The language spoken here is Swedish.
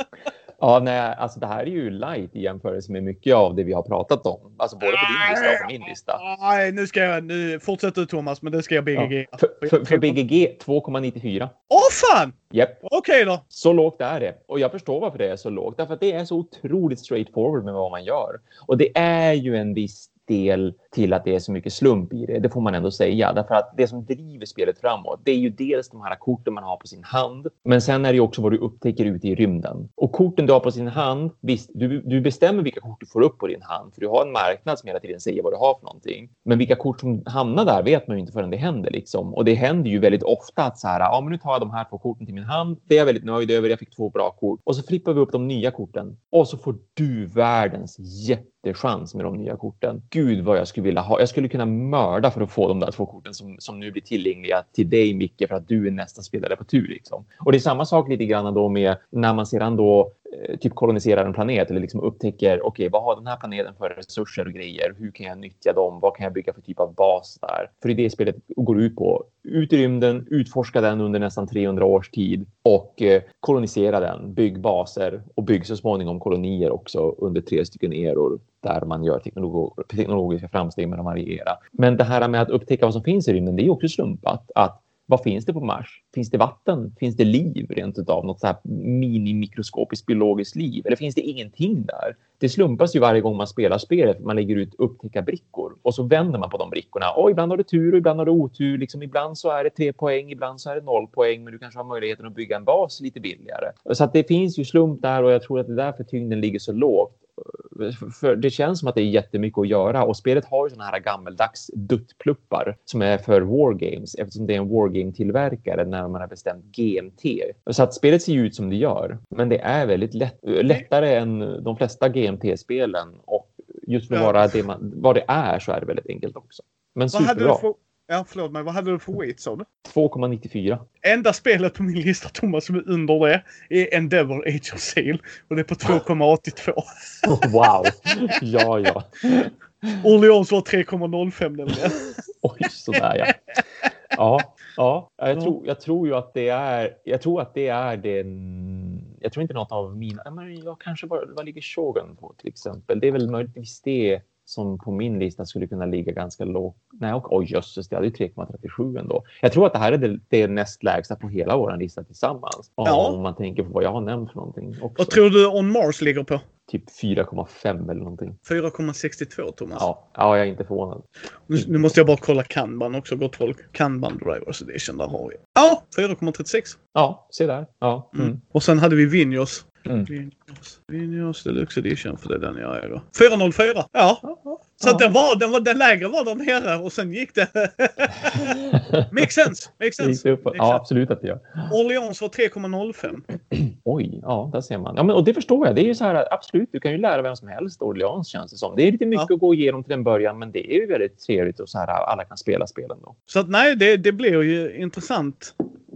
Ja, nej, alltså det här är ju light i jämförelse med mycket av det vi har pratat om. Alltså både på din lista och på min lista. Nej, nu ska jag... Nu, fortsätt du Thomas, men det ska jag BGG. Ja. För, för, för BGG 2,94. Åh fan! Japp, Okej då. så lågt är det. Och jag förstår varför det är så lågt. Därför att det är så otroligt straightforward med vad man gör. Och det är ju en viss del till att det är så mycket slump i det. Det får man ändå säga. Därför att det som driver spelet framåt, det är ju dels de här korten man har på sin hand. Men sen är det ju också vad du upptäcker ute i rymden. Och korten du har på sin hand, visst, du, du bestämmer vilka kort du får upp på din hand. För du har en marknad som hela tiden säger vad du har för någonting. Men vilka kort som hamnar där vet man ju inte förrän det händer. Liksom. Och det händer ju väldigt ofta att så här, ja men nu tar jag de här två korten till min hand. Det är jag väldigt nöjd över. Jag fick två bra kort. Och så flippar vi upp de nya korten. Och så får du världens jättechans med de nya korten. Gud vad jag skulle vilja ha. Jag skulle kunna mörda för att få de där två korten som, som nu blir tillgängliga till dig Micke för att du är nästa spelare på tur. Liksom. Och det är samma sak lite grann då med när man sedan då Eh, typ koloniserar en planet eller liksom upptäcker okej, vad har den här planeten för resurser och grejer? Hur kan jag nyttja dem? Vad kan jag bygga för typ av bas där? För det är det spelet går ut på. Ut i rymden, utforska den under nästan 300 års tid och eh, kolonisera den. Bygg baser och bygg så småningom kolonier också under tre stycken eror där man gör teknolog- teknologiska framsteg med att variera. Men det här med att upptäcka vad som finns i rymden, det är också slumpat. Att vad finns det på Mars? Finns det vatten? Finns det liv rent utav? Något så här minimikroskopiskt biologiskt liv? Eller finns det ingenting där? Det slumpas ju varje gång man spelar spelet. Man lägger ut upptäcka brickor och så vänder man på de brickorna. Och ibland har du tur och ibland har du otur. Liksom ibland så är det tre poäng, ibland så är det noll poäng, men du kanske har möjligheten att bygga en bas lite billigare. Så att det finns ju slump där och jag tror att det är därför tyngden ligger så lågt för det känns som att det är jättemycket att göra och spelet har ju såna här gammeldags duttpluppar som är för wargames eftersom det är en wargame-tillverkare när man har bestämt GMT. Så att spelet ser ju ut som det gör, men det är väldigt lätt, lättare än de flesta GMT-spelen och just för att vara det man, vad det är så är det väldigt enkelt också. Men superbra. Ja, förlåt mig. Vad hade du för weight sa du? 2,94. Enda spelet på min lista Thomas som är under det är Endeavor Age of Sail. Och det är på 2,82. wow! Ja, ja. Orleans var 3,05 nämligen. Oj, sådär ja. Ja, ja. Jag, tror, jag tror ju att det är. Jag tror att det är den. Jag tror inte något av mina. Men jag kanske bara. Vad ligger Shogun på till exempel? Det är väl möjligtvis det som på min lista skulle kunna ligga ganska lågt. Nej, och oj jösses, det hade ju 3,37 ändå. Jag tror att det här är det, det näst lägsta på hela vår lista tillsammans. Ja. Om man tänker på vad jag har nämnt för någonting. Också. Vad tror du On Mars ligger på? Typ 4,5 eller någonting. 4,62 Thomas. Ja, ja, jag är inte förvånad. Nu, nu, måste jag bara kolla Kanban också, gott folk. Kanban Drivers Edition, där har vi. Ja, 4,36. Ja, se där. Ja. Mm. Mm. Och sen hade vi Vinjos Mm. Vinjos, Deluxe Edition, för det är den jag äger. 404. Ja. Så ja. den, var, den, var, den lägre var där nere och sen gick det. Makes sense. Makes sense. Makes ja, absolut att det gör. Orleans var 3,05. Oj, ja, där ser man. Ja, men, och det förstår jag. Det är ju så här, absolut, du kan ju lära vem som helst Orleans känns det som. Det är lite mycket ja. att gå igenom till en början, men det är ju väldigt trevligt och så här alla kan spela spelen då. Så att nej, det, det blir ju intressant